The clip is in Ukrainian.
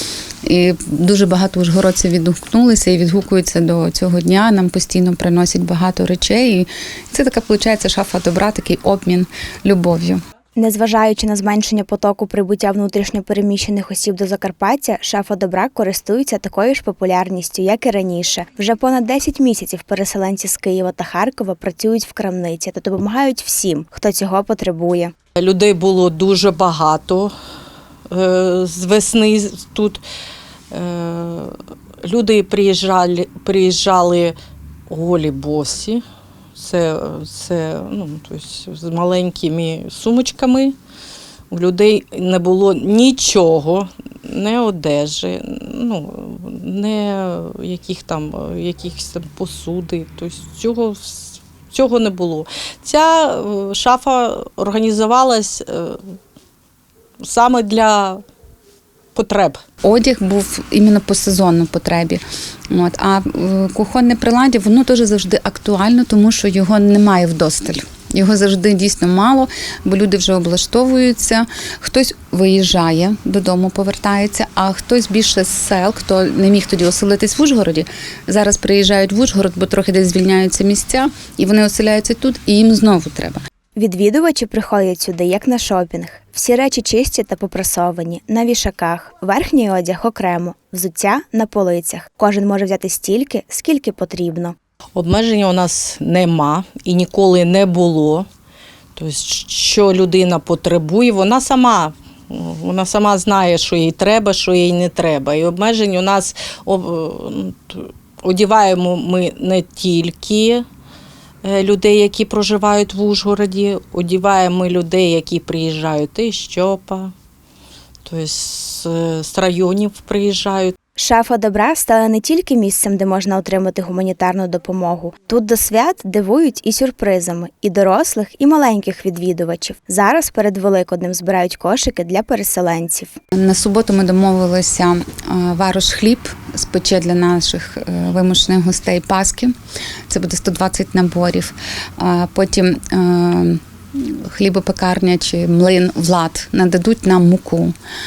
І дуже багато ужгородців відгукнулися і відгукуються до цього дня. Нам постійно приносять багато речей. І це така виходить шафа добра, такий обмін любов'ю. Незважаючи на зменшення потоку прибуття внутрішньопереміщених осіб до Закарпаття, шафа добра користуються такою ж популярністю, як і раніше. Вже понад 10 місяців переселенці з Києва та Харкова працюють в крамниці та допомагають всім, хто цього потребує. Людей було дуже багато е, з весни тут. Е, Люди приїжджали, приїжджали голі босі. Це, це ну, тобто, з маленькими сумочками. У людей не було нічого, не одежі, ну, не яких там, якихось там посуди. Тобто цього, цього не було. Ця е, шафа організувалась е, саме для потреб. Одяг був іменно по сезонній потребі. От, а е, кухонне приладдя воно теж завжди актуально, тому що його немає вдосталь. Його завжди дійсно мало, бо люди вже облаштовуються. Хтось виїжджає додому, повертається, а хтось більше з сел, хто не міг тоді оселитись в Ужгороді. Зараз приїжджають в Ужгород, бо трохи десь звільняються місця, і вони оселяються тут, і їм знову треба. Відвідувачі приходять сюди як на шопінг. Всі речі чисті та попрасовані, на вішаках, верхній одяг окремо, взуття на полицях. Кожен може взяти стільки, скільки потрібно. Обмеження у нас нема і ніколи не було. Тобто, що людина потребує, вона сама. Вона сама знає, що їй треба, що їй не треба. І обмежень у нас об- одіваємо ми не тільки людей, які проживають в Ужгороді, одіваємо людей, які приїжджають. Із Щопа, тобто з, з районів приїжджають. Шафа добра стала не тільки місцем, де можна отримати гуманітарну допомогу. Тут до свят дивують і сюрпризами, і дорослих, і маленьких відвідувачів. Зараз перед Великоднем збирають кошики для переселенців. На суботу ми домовилися е, варош хліб спече для наших е, вимушених гостей Паски. Це буде 120 наборів. Потім е, хлібопекарня чи млин влад нададуть нам муку.